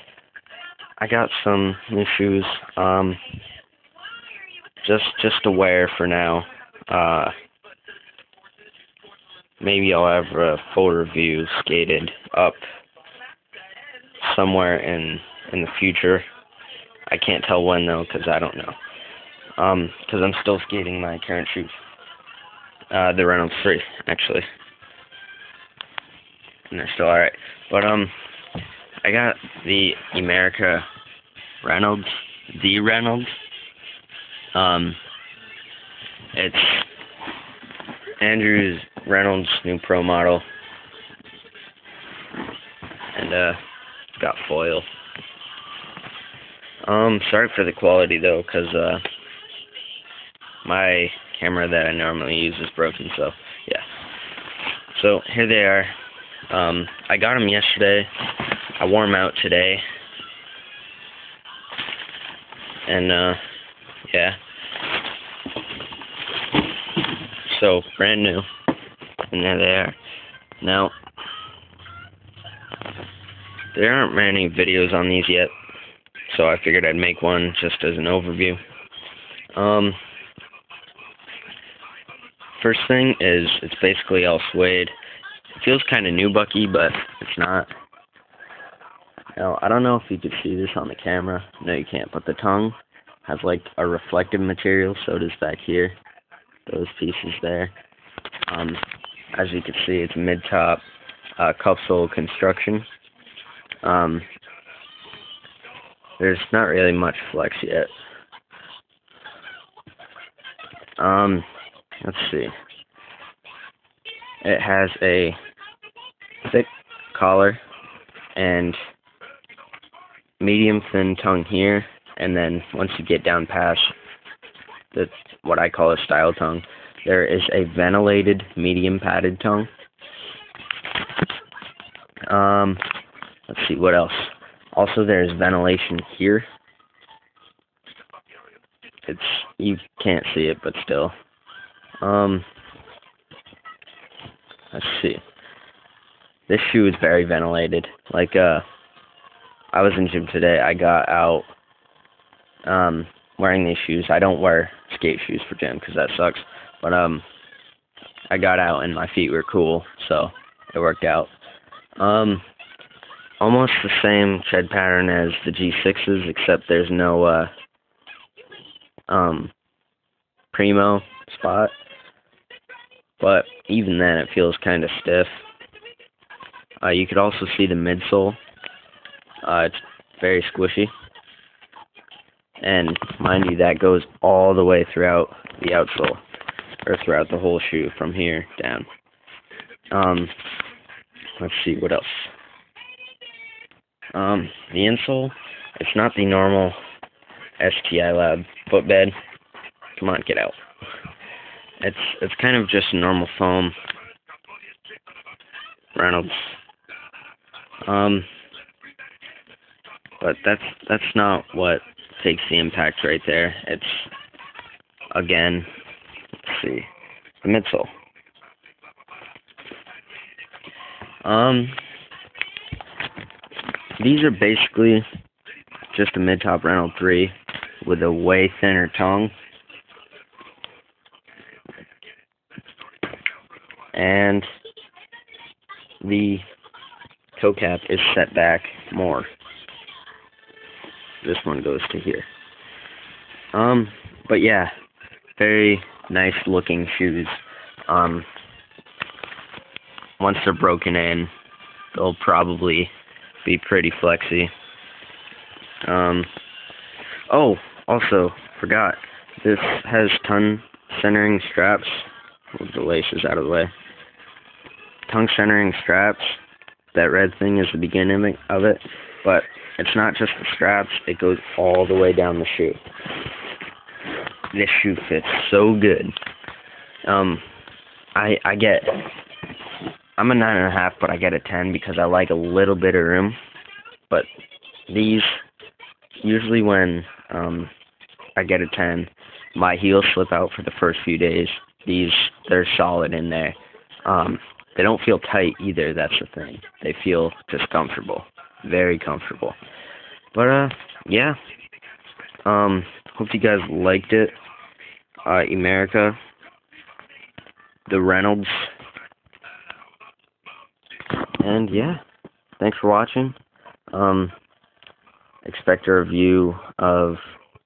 I got some new shoes. Um, just just to wear for now. Uh, maybe I'll have a full review skated up somewhere in in the future. I can't tell when though, cause I don't know. Um, cause I'm still skating my current shoes. Uh, the Reynolds 3, actually. They're still alright. But, um, I got the Emerica Reynolds, the Reynolds. Um, it's Andrews Reynolds' new pro model. And, uh, got foil. Um, sorry for the quality though, cause, uh, my camera that I normally use is broken, so, yeah. So, here they are. Um, I got them yesterday. I wore them out today. And, uh, yeah. So, brand new. And there they are. Now, there aren't many videos on these yet, so I figured I'd make one just as an overview. Um, first thing is, it's basically all suede. It feels kind of nubucky, but it's not. Now, I don't know if you can see this on the camera. No, you can't, but the tongue has like a reflective material, so does back here. Those pieces there. Um, as you can see, it's mid-top uh, cuff sole construction. Um, there's not really much flex yet. Um, let's see. It has a thick collar and medium thin tongue here, and then once you get down past that's what I call a style tongue, there is a ventilated medium padded tongue. Um, let's see what else. Also, there's ventilation here. It's you can't see it, but still. Um, let's see. This shoe is very ventilated. Like uh, I was in gym today. I got out um wearing these shoes. I don't wear skate shoes for gym because that sucks. But um, I got out and my feet were cool, so it worked out. Um, almost the same tread pattern as the G6s, except there's no uh, um, primo spot. But even then, it feels kind of stiff. Uh, you could also see the midsole. Uh, it's very squishy. And mind you, that goes all the way throughout the outsole, or throughout the whole shoe from here down. Um, let's see, what else? Um, the insole, it's not the normal STI Lab footbed. Come on, get out. It's it's kind of just normal foam. Reynolds. Um, but that's that's not what takes the impact right there. It's again, let's see, the midsole. Um, these are basically just a mid-top Reynolds 3 with a way thinner tongue. And the toe cap is set back more. This one goes to here. Um, but yeah, very nice looking shoes. Um, once they're broken in, they'll probably be pretty flexy. Um, oh, also, forgot, this has ton centering straps. Move the laces out of the way. Tongue centering straps. That red thing is the beginning of it, but it's not just the straps, it goes all the way down the shoe. This shoe fits so good. Um, I I get I'm a nine and a half, but I get a ten because I like a little bit of room. But these, usually when um, I get a ten, my heels slip out for the first few days. These they're solid in there. Um, they don't feel tight either. That's the thing. They feel just comfortable, very comfortable. But uh, yeah. Um, hope you guys liked it. Uh, Emerica, the Reynolds, and yeah. Thanks for watching. Um, expect a review of